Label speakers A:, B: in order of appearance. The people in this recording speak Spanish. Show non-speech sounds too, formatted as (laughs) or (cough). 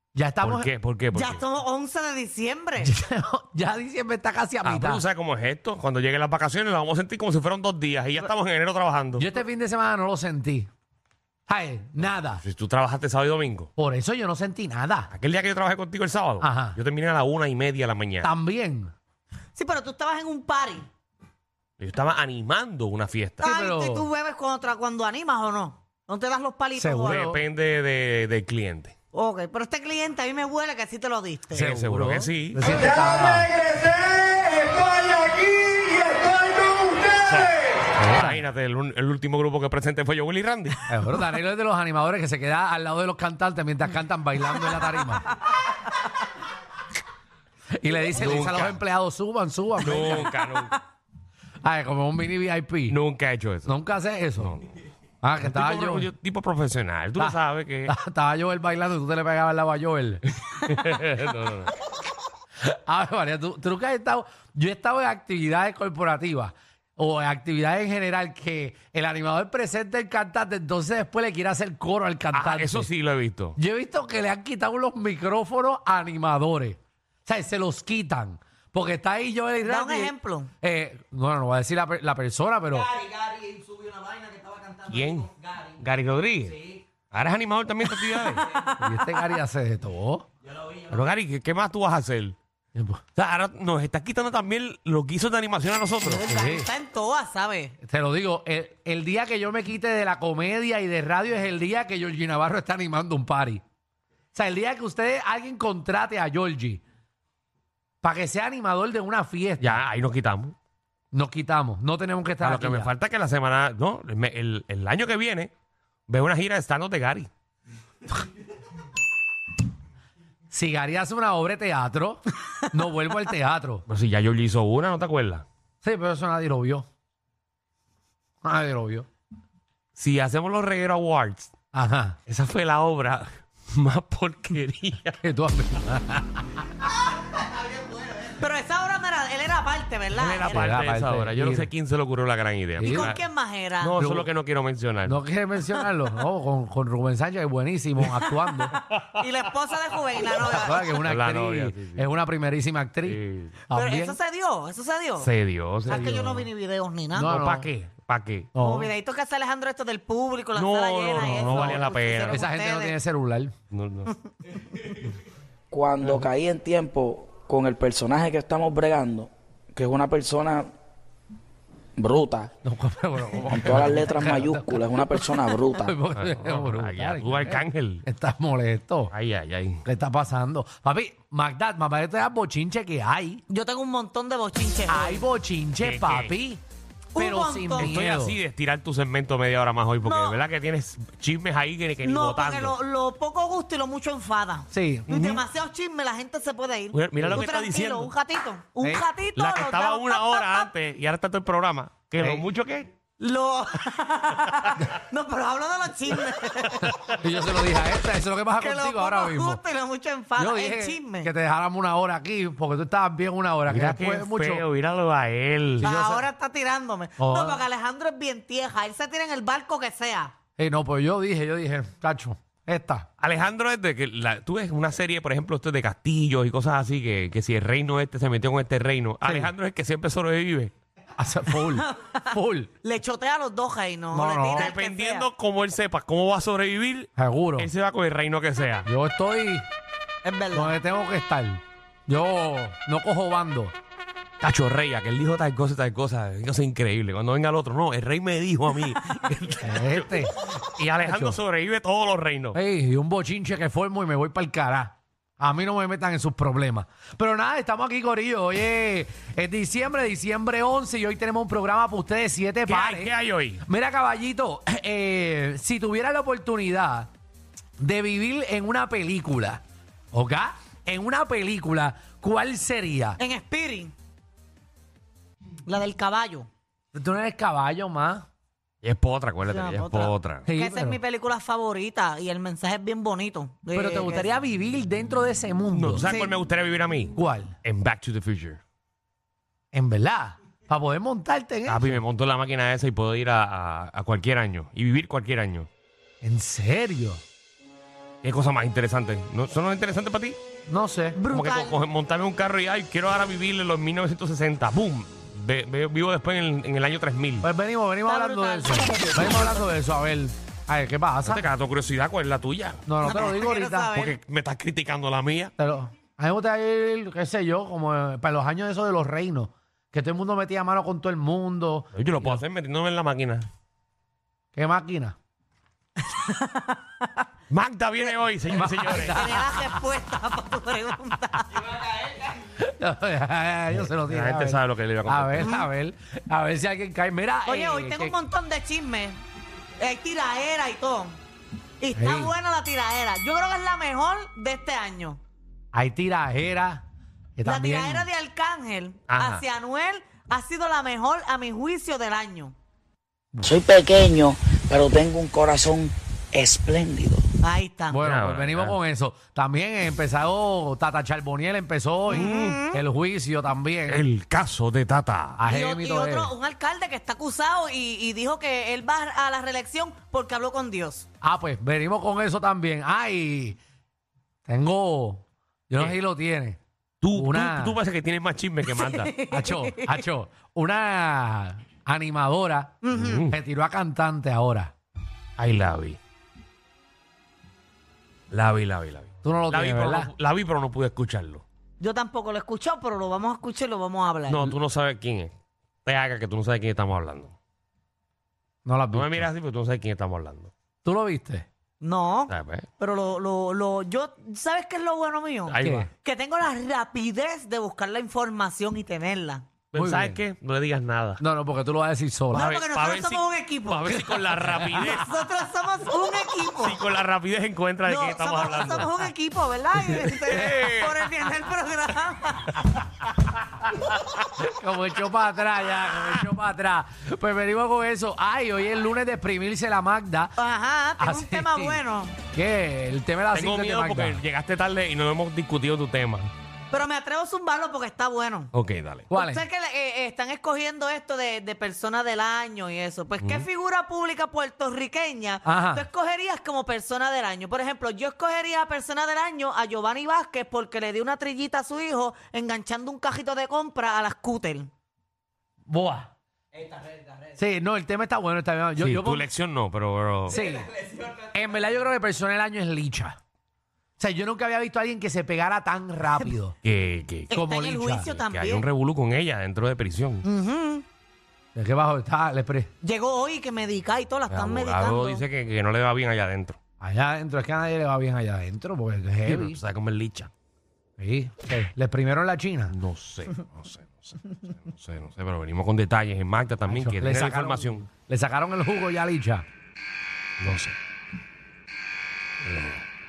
A: Ya estamos.
B: ¿Por qué? ¿Por qué? ¿Por
C: Ya
B: qué?
C: somos 11 de diciembre.
A: (laughs) ya diciembre está casi a
B: Ah, pero
A: mitad.
B: tú sabes cómo es esto. Cuando lleguen las vacaciones, las vamos a sentir como si fueran dos días. Y ya estamos en enero trabajando.
A: Yo este fin de semana no lo sentí. Ay, nada.
B: Si tú trabajaste sábado y domingo.
A: Por eso yo no sentí nada.
B: Aquel día que yo trabajé contigo el sábado,
A: Ajá.
B: yo terminé a la una y media de la mañana.
A: También.
C: Sí, pero tú estabas en un party.
B: Yo estaba animando una fiesta.
A: Sí,
C: Ay,
A: pero-
C: ¿y tú bebes cuando, tra- cuando animas o no? ¿No te das los palitos?
A: Seguro.
C: o algo?
B: Depende de- del cliente.
C: Ok, pero este cliente a mí me huele que así te lo diste.
B: Sí, seguro que sí.
A: Me siento cabra.
B: Imagínate, el, un- el último grupo que presenté fue yo, Willy Randy.
A: Seguro, Danilo es de los animadores que se queda al lado de los cantantes mientras cantan bailando en la tarima. Y le dice, le dice a los
B: Nunca.
A: empleados, suban, suban. vengan".
B: nunca, nunca.
A: Ay, como un mini VIP.
B: Nunca he hecho eso.
A: Nunca hace eso. Ah, que estaba
B: tipo,
A: yo. (laughs)
B: yo- tipo profesional. Tú
A: Ah.
B: lo sabes que. (laughs)
A: Estaba Joel bailando y tú te le pegabas el lado a Joel.
B: No, no, no.
A: (laughs) A ver, María, tú, tú nunca has estado. Yo he estado en actividades corporativas o en actividades en general que el animador presenta el cantante, entonces después le quiere hacer coro al cantante.
B: Ah, eso sí lo he visto.
A: Yo he visto que le han quitado los micrófonos a animadores. O sea, se los quitan. Porque está ahí yo
C: Da un ejemplo.
A: Eh, bueno, no voy a decir la, per- la persona, pero.
B: ¿Quién? Gary. Rodríguez. Ahora es animador también de actividades.
A: ¿Y este Gary hace de todo?
B: Pero Gary, ¿qué, qué más tú vas a hacer? O sea, ahora nos estás quitando también lo que hizo de animación a nosotros.
C: El Gary está en todas, ¿sabes?
A: Te lo digo, el, el día que yo me quite de la comedia y de radio es el día que Georgie Navarro está animando un party. O sea, el día que ustedes, alguien contrate a Georgie para que sea animador de una fiesta,
B: Ya, ahí nos quitamos.
A: nos quitamos, no tenemos que
B: A
A: estar
B: lo que
A: aquí
B: me
A: ya.
B: falta es que la semana, no, me- el, el año que viene, veo una gira de stand de Gary.
A: Si Gary hace una obra de teatro, no vuelvo al teatro.
B: Pero si ya yo le hizo una, ¿no te acuerdas?
A: Sí, pero eso nadie lo vio. Nadie lo vio.
B: Si hacemos los Reguero Awards,
A: Ajá.
B: esa fue la obra (laughs) más (laughs) porquería.
A: Que tú has visto.
C: Pero esa obra no era, él era aparte, ¿verdad?
B: Él era
C: Era-
B: parte de esa
A: parte,
B: obra. Yo no
A: mira.
B: sé quién se le ocurrió la gran idea.
C: ¿Y
A: Sí.
C: con
B: Ah,
C: quién más era?
B: No, eso es lo que no quiero mencionar.
A: No quieres mencionarlo, ¿no? Con, con Rubén Sánchez, buenísimo, actuando.
C: Y la esposa de Juvenil, la
A: ¿Te acuerdas
B: (laughs)
C: novia.
A: que es una
B: La
A: actriz,
B: novia, sí, sí.
A: es una primerísima actriz.
B: Sí.
C: Pero
A: También.
C: eso se dio, eso se dio.
B: Se dio, se
C: ¿Sabes Ah, que
B: dio.
C: yo no vi ni videos ni nada?
A: No, no.
B: ¿Para qué? ¿Para qué?
A: No,
C: Como videitos que hace Alejandro esto del público, la
B: No,
C: sala
B: no,
C: llena.
B: no,
C: y eso,
B: no valía la
C: que hicieron
B: pena.
A: Esa gente no
C: ustedes.
A: tiene celular.
B: (laughs)
A: (laughs)
B: No,
C: (laughs)
B: no.
D: cuando caí en tiempo con el personaje que estamos bregando, que es una persona bruta,
A: No, pero, ¿cómo?
D: con todas las letras mayúsculas, es una persona bruta.
A: Brutal,
B: Ay, ya, tú, arcángel.
A: Estás molesto.
B: Ay, ay, ay.
A: ¿Qué está pasando? Papi, Magdad, mamá, yo te da bochinche que hay.
C: Yo tengo un montón de bochinches.
A: Hay bochinche,
B: ¿Qué, qué?
A: papi.
C: Un
A: Pero sin
C: montón.
A: miedo.
B: Estoy así de estirar tu segmento media hora más hoy, porque
C: No.
B: de verdad que tienes chismes ahí que, que ni
C: no, porque
B: votando.
C: lo, lo poco gusto y lo mucho enfada.
A: Sí.
C: Y demasiado chisme, la gente se puede ir.
B: Mira- mira lo
C: Tú
B: que está
C: tranquilo,
B: diciendo.
C: Un gatito. Un
A: Eh,
C: gatito.
B: La que
C: lo
B: estaba
C: damos,
B: una
C: pap, pap, (laughs)
B: hora
C: pap.
B: antes y ahora está todo el programa. Que lo
A: Ey.
B: mucho que
C: Lo... (laughs) no, pero hablo de los
A: (laughs)
C: chismes.
A: Y yo se lo dije a esta, eso es lo que pasa
C: que lo
A: contigo
C: poco
A: ahora mismo.
C: gusto y lo mucho enfada.
A: Yo
C: Ah, el
A: dije
C: chisme.
A: que te dejáramos una hora aquí, porque tú estabas bien una hora, que
B: Mira
A: después
B: qué
A: es mucho.
B: feo, míralo a él.
A: Sí, yo sé.
C: Ahora está tirándome.
A: Oh.
C: No, porque Alejandro es bien tieja. Él se tira en el barco que sea.
A: Eh, no, pues yo dije, yo dije, cacho, esta.
B: Alejandro es de que la- tú ves una serie, por ejemplo, esto es de castillos y cosas así, que, que si el reino este se metió con este reino. Alejandro es el que siempre sobrevive.
A: hace
C: (laughs)
A: Full, full.
C: Le chotea a los dos y no,
A: No,
C: le
A: no.
C: tira al que
B: Dependiendo cómo él sepa cómo va a sobrevivir,
A: Seguro.
B: él se va con el reino que sea.
A: Yo estoy
C: sea. Es verdad.
A: donde tengo que estar. Yo no cojo bando.
B: Cacho Rey, que él dijo tal cosa, y tal cosa. Eso es increíble. Cuando venga el otro, no, el rey me dijo a (laughs) mí.
A: Este.
B: y Alejandro
A: Cacho.
B: sobrevive todos los reinos.
A: Ey, y un bochinche que formo y me voy para el cará. A mí no me metan en sus problemas. Pero nada, estamos aquí, Corillo. Oye, es diciembre, diciembre 11 y hoy tenemos un programa para ustedes, siete
B: ¿Qué
A: pares.
B: hay, ¿Qué hay hoy?
A: Mira, caballito, (laughs) eh, si tuviera la oportunidad de vivir en una película, ¿ok? En una película, ¿cuál sería?
C: En Spirit. La del caballo.
A: Tú no eres caballo más.
B: Y es potra, acuérdate,
C: Ya,
B: ella es
C: potra.
B: potra.
A: Sí,
C: que esa
A: pero,
C: es mi película favorita y el mensaje es bien bonito. Eh, De-
A: pero te gustaría vivir dentro de ese mundo.
B: No, ¿tú ¿Sabes cuál me gustaría vivir a mí?
A: ¿Cuál?
B: En Back to the Future.
A: En verdad, para poder montarte en
B: Papi, me monto en la máquina esa y puedo ir a, a- a cualquier año y vivir cualquier año.
A: ¿En serio?
B: Qué cosa más interesante. ¿No, ¿Eso no es interesante para ti?
A: No sé.
B: Como que
C: Brutal.
B: co- coge- montarme en un carro y, ay, quiero ahora vivir en los 1960. ¡Boom! Ve- ve- vivo después en el, en el año 3000.
A: Pues venimos, venimos
C: Está
A: hablando
C: brutal.
A: de eso. Venimos hablando de eso. A ver, a ver, ¿qué
B: No
A: pasa?
B: te cagas tu curiosidad, ¿cuál es la tuya?
A: No, no te lo digo
C: Quiero
A: ahorita.
C: saber.
B: Porque me estás criticando la mía.
A: Pero a mí me gusta ir, qué sé yo, como eh, para los años esos de los reinos, que todo el mundo metía mano con todo el mundo.
B: Yo lo puedo hacer metiéndome en la máquina.
A: ¿Qué máquina? (laughs)
B: Magda viene hoy, señores y señores.
C: Tenía la respuesta (laughs) para tu pregunta.
A: (laughs) Yo se lo digo.
B: La gente sabe lo que le iba a contar.
A: A ver, a ver, a ver si alguien cae. Mira,
C: Oye,
A: eh,
C: hoy tengo
A: que-
C: un montón de chismes. Hay tiraera y todo. Y está
A: Ey.
C: buena la tiraera. Yo creo que es la mejor de este año.
A: hay tirajeras. que
C: La
A: también-
C: tiradera de Arcángel
B: Ajá.
C: hacia Anuel ha sido la mejor, a mi juicio, del año.
D: Soy pequeño, pero tengo un corazón espléndido.
C: Ahí está.
A: Bueno,
B: Ahora,
A: pues venimos
B: ah.
A: con eso. También empezó Tata Charboniel, empezó hoy el juicio también.
E: El caso de Tata.
A: A
C: y, o-
A: Gemito
C: y otro,
A: es.
C: un alcalde que está acusado y, y dijo que él va a la reelección porque habló con Dios.
A: Ah, pues venimos con eso también. Ay, tengo. Yo no sé si lo tiene.
B: Tú,
A: Una-
B: tú, tú parece que tienes más chisme que manda.
A: Acho, acho. Una animadora
B: Mm.
A: se tiró a cantante ahora.
B: Ay, la vi. La vi, la vi, la vi.
A: Tú no lo
B: La vi,
A: tienes,
B: pero
A: ¿verdad?
B: no, la vi, pero no pude escucharlo.
C: Yo tampoco lo escucho, pero lo vamos a escuchar y lo vamos a hablar.
B: No, tú no sabes quién es. Te haga que tú no sabes quién estamos hablando.
A: No la vi.
B: No me miras así, pero tú no sabes quién estamos hablando.
A: ¿Tú lo viste?
C: No,
B: ¿Sabes, pues?
C: pero lo, lo, lo, yo, ¿sabes qué es lo bueno mío?
B: Ahí
A: ¿Qué?
B: va.
C: Que tengo la rapidez de buscar la información y tenerla.
B: Pero
A: Muy
B: ¿Sabes qué? No le digas nada.
A: No, no, porque tú lo vas a decir sola.
C: No,
B: ver-
C: porque
B: pa'
C: nosotros
B: ver si-
C: somos un equipo.
B: A ver si con la rapidez,
C: Nosotros somos un equipo.
B: si (laughs) con la rapidez encuentra de
C: No,
B: quién estamos
C: somos,
B: hablando. Eh.
C: somos un equipo, ¿verdad?
B: (laughs)
C: Y, este, Por el bien del programa.
A: (laughs) Como echó para atrás, ya, como echó para atrás. Pues venimos con eso. Ay, hoy es el lunes de exprimirse la Magda.
C: Ajá,
B: Ah,
C: Ah, tengo
A: Así.
C: un tema bueno.
A: ¿Qué? El tema de la
B: Tengo
A: cinta de
B: miedo
A: Magda.
B: porque llegaste tarde y no hemos discutido tu tema.
C: Pero me atrevo a zumbarlo porque está bueno.
B: Ok, dale.
A: ¿Cuál es?
C: Sé que eh, eh, están escogiendo esto de, de persona del año y eso. Pues, ¿qué figura pública puertorriqueña
A: Ajá.
C: tú escogerías como persona del año? Por ejemplo, yo escogería a persona del año a Giovanni Vázquez porque le dio una trillita a su hijo enganchando un cajito de compra a la scooter.
A: Boa. Sí, no, el tema está bueno, está bien. Yo,
B: Sí,
A: yo
B: tu
A: pon-
B: lección no, pero... pero-
A: sí. En verdad yo creo que el persona del año es Licha. O sea, yo nunca había visto a alguien que se pegara tan rápido.
B: Que, que,
C: Está
A: Como
C: en el
A: Licha,
C: juicio
B: que hay un
C: también.
B: revolú con ella dentro de prisión.
C: Ujú.
A: (laughs) Es que bajo está el express.
C: Llegó hoy que medica y todo, la
B: El
C: están medicando.
B: abogado dice que, que no le va bien allá adentro.
A: Allá adentro, es que a nadie le va bien allá adentro, porque es
B: Sí, pero
A: heavy.
B: tú sabes cómo es licha.
A: Sí. Sí. Les primero en la China.
B: No sé, no sé, no sé, no sé, no sé, no sé, pero venimos con detalles en Magda también, que tiene
A: Le
B: la
A: sacaron-
B: información.
A: Le sacaron el jugo ya a Licha.
B: No sé.